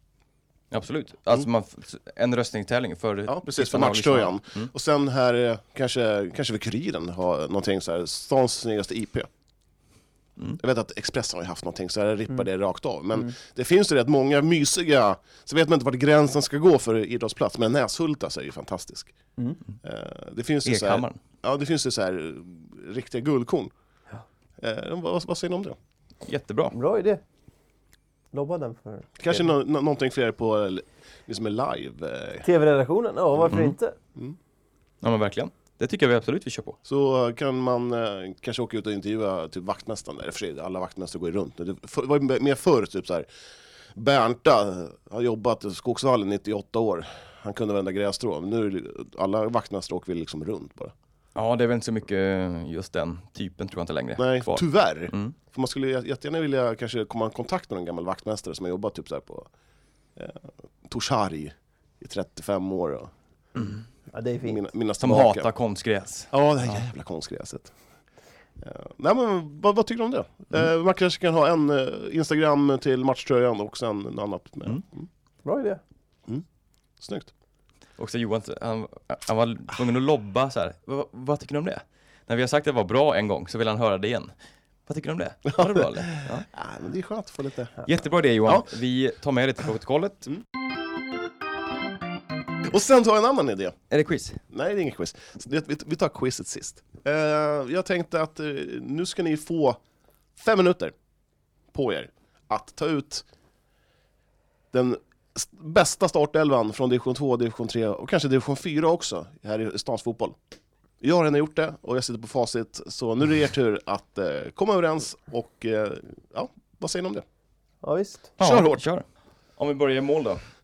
Absolut. Alltså man, f- en röstningstävling för Ja, precis, för tittarna och lyssnarna. matchtröjan. Mm. Och sen här eh, kanske, kanske vid Kuriren har någonting så här, stans snyggaste IP. Mm. Jag vet att Expressen har ju haft någonting så jag rippar det rakt av. Men det finns ju rätt många mysiga, så vet man inte vart gränsen ska gå för idrottsplats. Men Näshultas är ju fantastisk. Mm. Eh, Det finns ju så här, Ekhammaren. ja, det finns ju så här eh, riktiga guldkorn. Eh, vad, vad säger ni om det? Jättebra. Bra idé! Lobba den för Kanske nå- nå- någonting fler på, eh, ni som är live. eh. TV-redaktionen. Ja, varför inte? Ja men verkligen. Det tycker jag vi absolut vi kör på. Så kan man eh, kanske åka ut och intervjua typ vaktmästaren, eller för sig, alla vaktmästare går ju runt. Det för- var ju mer förr, typ så här. Bernta eh, har jobbat i Skogsvallen 98 år. Han kunde vända grässtrå. Men nu är det- alla vaktmästare åker väl liksom runt bara. Ja det är väl inte så mycket eh, just den typen tror jag inte längre Nej, kvar. tyvärr. Mm. För man skulle jät- jättegärna vilja kanske komma i kontakt med en gammal vaktmästare som har jobbat typ så här på eh, Torsarg i 35 år och Ja, det är fint. min- minnas Som tillbaka. hatar konstgräs. Ja, det här jävla konstgräset. Eh, nej men vad, vad tycker du om det? Eh, man kanske kan ha en eh, Instagram till matchtröjan och sen något annat. Med. Mm. Bra idé! Snyggt. Också Johan, han, han var tvungen att lobba så här. "Va- vad tycker du om det? När vi har sagt att det var bra en gång så vill han höra det igen. Vad tycker du om det? Var det bra eller? Ja. Ja, men det är skönt att få lite... Jättebra idé Johan. Vi tar med det till protokollet. Mm. Och sen tar jag en annan idé. Är det quiz? Nej, det är ingen quiz. Så det- Vi, vi tar quizet sist. Eh, jag tänkte att eh, nu ska ni få fem minuter på er att ta ut den s- bästa startelvan från division 2, division 3 och kanske division 4 också här i stans fotboll. Jag har redan gjort det och jag sitter på facit, så nu är det er tur att eh, komma överens och eh, ja, vad säger ni om det? Ja, visst. Kör hårt. Mm. Kör. Om vi börjar i mål då.